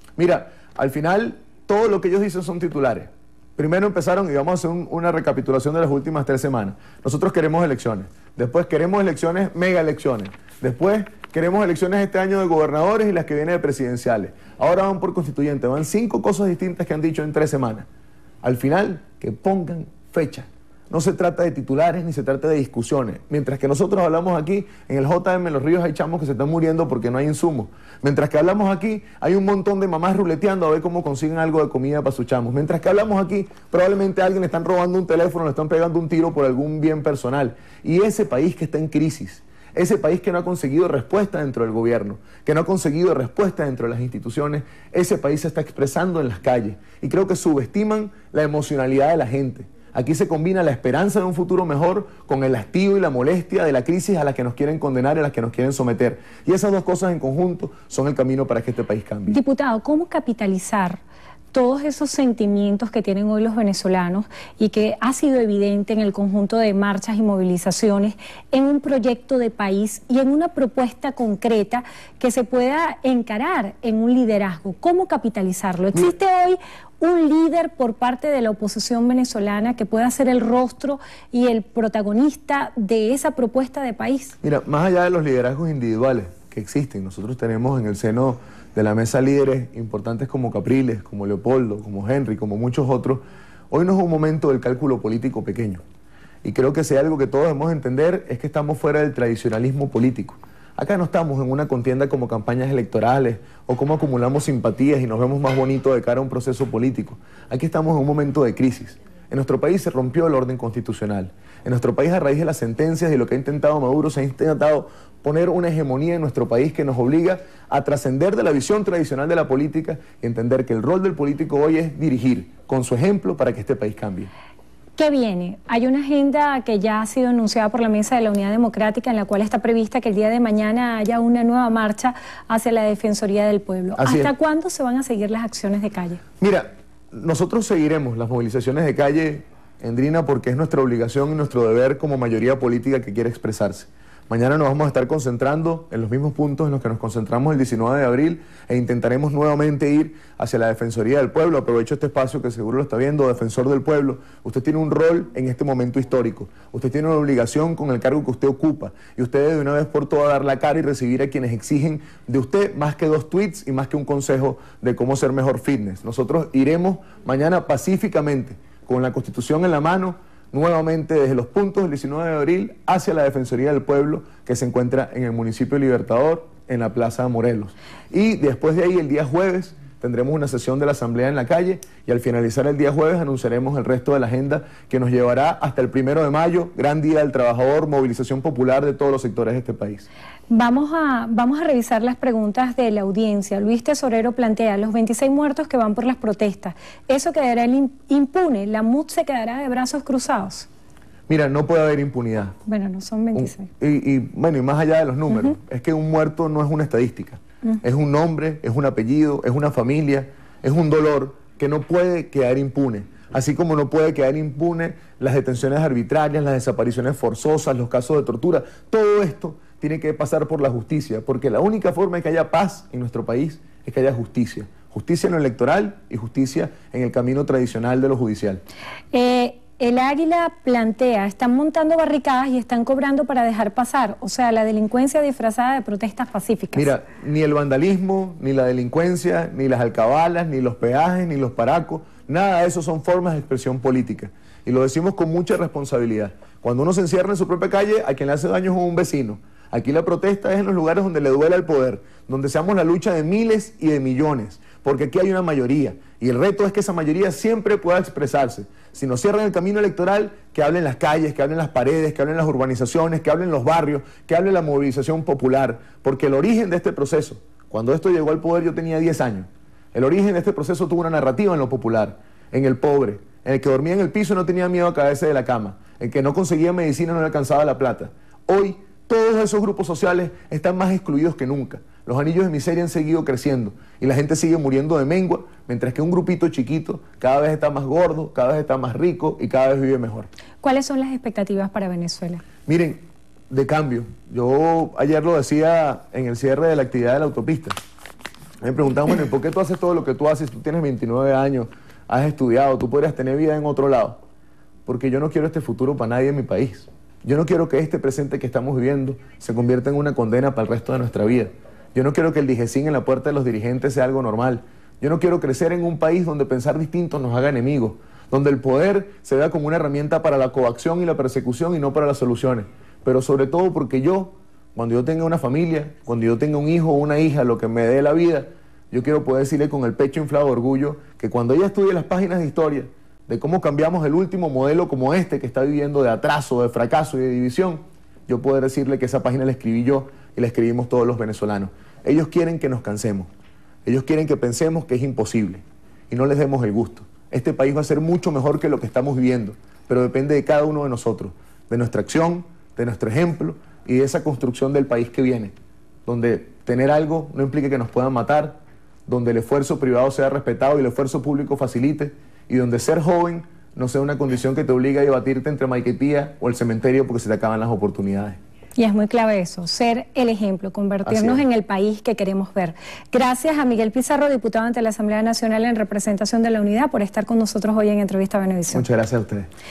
Mira, al final todo lo que ellos dicen son titulares. Primero empezaron y vamos a hacer una recapitulación de las últimas tres semanas. Nosotros queremos elecciones, después queremos elecciones, mega elecciones, después queremos elecciones este año de gobernadores y las que vienen de presidenciales. Ahora van por constituyente, van cinco cosas distintas que han dicho en tres semanas. Al final, que pongan fecha. No se trata de titulares ni se trata de discusiones. Mientras que nosotros hablamos aquí, en el JM en Los Ríos hay chamos que se están muriendo porque no hay insumos. Mientras que hablamos aquí, hay un montón de mamás ruleteando a ver cómo consiguen algo de comida para sus chamos. Mientras que hablamos aquí, probablemente a alguien le están robando un teléfono, le están pegando un tiro por algún bien personal. Y ese país que está en crisis, ese país que no ha conseguido respuesta dentro del gobierno, que no ha conseguido respuesta dentro de las instituciones, ese país se está expresando en las calles. Y creo que subestiman la emocionalidad de la gente. Aquí se combina la esperanza de un futuro mejor con el hastío y la molestia de la crisis a la que nos quieren condenar y a la que nos quieren someter. Y esas dos cosas en conjunto son el camino para que este país cambie. Diputado, ¿cómo capitalizar todos esos sentimientos que tienen hoy los venezolanos y que ha sido evidente en el conjunto de marchas y movilizaciones en un proyecto de país y en una propuesta concreta que se pueda encarar en un liderazgo. ¿Cómo capitalizarlo? ¿Existe hoy un líder por parte de la oposición venezolana que pueda ser el rostro y el protagonista de esa propuesta de país? Mira, más allá de los liderazgos individuales que existen, nosotros tenemos en el seno de la mesa líderes importantes como Capriles, como Leopoldo, como Henry, como muchos otros, hoy no es un momento del cálculo político pequeño. Y creo que si hay algo que todos debemos entender es que estamos fuera del tradicionalismo político. Acá no estamos en una contienda como campañas electorales o como acumulamos simpatías y nos vemos más bonitos de cara a un proceso político. Aquí estamos en un momento de crisis. En nuestro país se rompió el orden constitucional. En nuestro país, a raíz de las sentencias y lo que ha intentado Maduro, se ha intentado poner una hegemonía en nuestro país que nos obliga a trascender de la visión tradicional de la política y entender que el rol del político hoy es dirigir con su ejemplo para que este país cambie. ¿Qué viene? Hay una agenda que ya ha sido anunciada por la Mesa de la Unidad Democrática en la cual está prevista que el día de mañana haya una nueva marcha hacia la Defensoría del Pueblo. ¿Hasta cuándo se van a seguir las acciones de calle? Mira, nosotros seguiremos las movilizaciones de calle, Endrina, porque es nuestra obligación y nuestro deber como mayoría política que quiere expresarse. Mañana nos vamos a estar concentrando en los mismos puntos en los que nos concentramos el 19 de abril e intentaremos nuevamente ir hacia la Defensoría del Pueblo. Aprovecho este espacio que seguro lo está viendo, Defensor del Pueblo. Usted tiene un rol en este momento histórico. Usted tiene una obligación con el cargo que usted ocupa y usted debe de una vez por todas dar la cara y recibir a quienes exigen de usted más que dos tweets y más que un consejo de cómo ser mejor fitness. Nosotros iremos mañana pacíficamente con la Constitución en la mano nuevamente desde los puntos del 19 de abril hacia la Defensoría del Pueblo que se encuentra en el municipio Libertador, en la Plaza Morelos. Y después de ahí, el día jueves, tendremos una sesión de la Asamblea en la calle y al finalizar el día jueves anunciaremos el resto de la agenda que nos llevará hasta el primero de mayo, gran día del trabajador, movilización popular de todos los sectores de este país. Vamos a, vamos a revisar las preguntas de la audiencia. Luis Tesorero plantea, los 26 muertos que van por las protestas, ¿eso quedará impune? ¿La MUD se quedará de brazos cruzados? Mira, no puede haber impunidad. Bueno, no son 26. Y, bueno, y más allá de los números, es que un muerto no es una estadística. Es un nombre, es un apellido, es una familia, es un dolor que no puede quedar impune. Así como no puede quedar impune las detenciones arbitrarias, las desapariciones forzosas, los casos de tortura. Todo esto tiene que pasar por la justicia, porque la única forma de que haya paz en nuestro país es que haya justicia. Justicia en lo electoral y justicia en el camino tradicional de lo judicial. Eh, el Águila plantea, están montando barricadas y están cobrando para dejar pasar, o sea, la delincuencia disfrazada de protestas pacíficas. Mira, ni el vandalismo, ni la delincuencia, ni las alcabalas, ni los peajes, ni los paracos, nada de eso son formas de expresión política. Y lo decimos con mucha responsabilidad. Cuando uno se encierra en su propia calle, a quien le hace daño es un vecino. Aquí la protesta es en los lugares donde le duele el poder, donde seamos la lucha de miles y de millones porque aquí hay una mayoría y el reto es que esa mayoría siempre pueda expresarse. Si nos cierran el camino electoral, que hablen las calles, que hablen las paredes, que hablen las urbanizaciones, que hablen los barrios, que hable la movilización popular, porque el origen de este proceso, cuando esto llegó al poder yo tenía 10 años, el origen de este proceso tuvo una narrativa en lo popular en el pobre, en el que dormía en el piso y no tenía miedo a caerse de la cama, en el que no conseguía medicina y no le alcanzaba la plata. Hoy todos esos grupos sociales están más excluidos que nunca. Los anillos de miseria han seguido creciendo y la gente sigue muriendo de mengua, mientras que un grupito chiquito cada vez está más gordo, cada vez está más rico y cada vez vive mejor. ¿Cuáles son las expectativas para Venezuela? Miren, de cambio. Yo ayer lo decía en el cierre de la actividad de la autopista. Me preguntaban, bueno, ¿por qué tú haces todo lo que tú haces? Tú tienes 29 años, has estudiado, tú podrías tener vida en otro lado. Porque yo no quiero este futuro para nadie en mi país. Yo no quiero que este presente que estamos viviendo se convierta en una condena para el resto de nuestra vida. Yo no quiero que el DIGESIN en la puerta de los dirigentes sea algo normal. Yo no quiero crecer en un país donde pensar distinto nos haga enemigos, donde el poder se vea como una herramienta para la coacción y la persecución y no para las soluciones. Pero sobre todo porque yo, cuando yo tenga una familia, cuando yo tenga un hijo o una hija, lo que me dé la vida, yo quiero poder decirle con el pecho inflado de orgullo que cuando ella estudie las páginas de historia de cómo cambiamos el último modelo como este que está viviendo de atraso, de fracaso y de división, yo poder decirle que esa página la escribí yo y la escribimos todos los venezolanos. Ellos quieren que nos cansemos, ellos quieren que pensemos que es imposible y no les demos el gusto. Este país va a ser mucho mejor que lo que estamos viviendo, pero depende de cada uno de nosotros, de nuestra acción, de nuestro ejemplo y de esa construcción del país que viene, donde tener algo no implique que nos puedan matar, donde el esfuerzo privado sea respetado y el esfuerzo público facilite, y donde ser joven no sea una condición que te obliga a debatirte entre Maiquetía o el cementerio porque se te acaban las oportunidades. Y es muy clave eso, ser el ejemplo, convertirnos en el país que queremos ver. Gracias a Miguel Pizarro, diputado ante la Asamblea Nacional en representación de la Unidad, por estar con nosotros hoy en Entrevista a Benevisión. Muchas gracias a ustedes.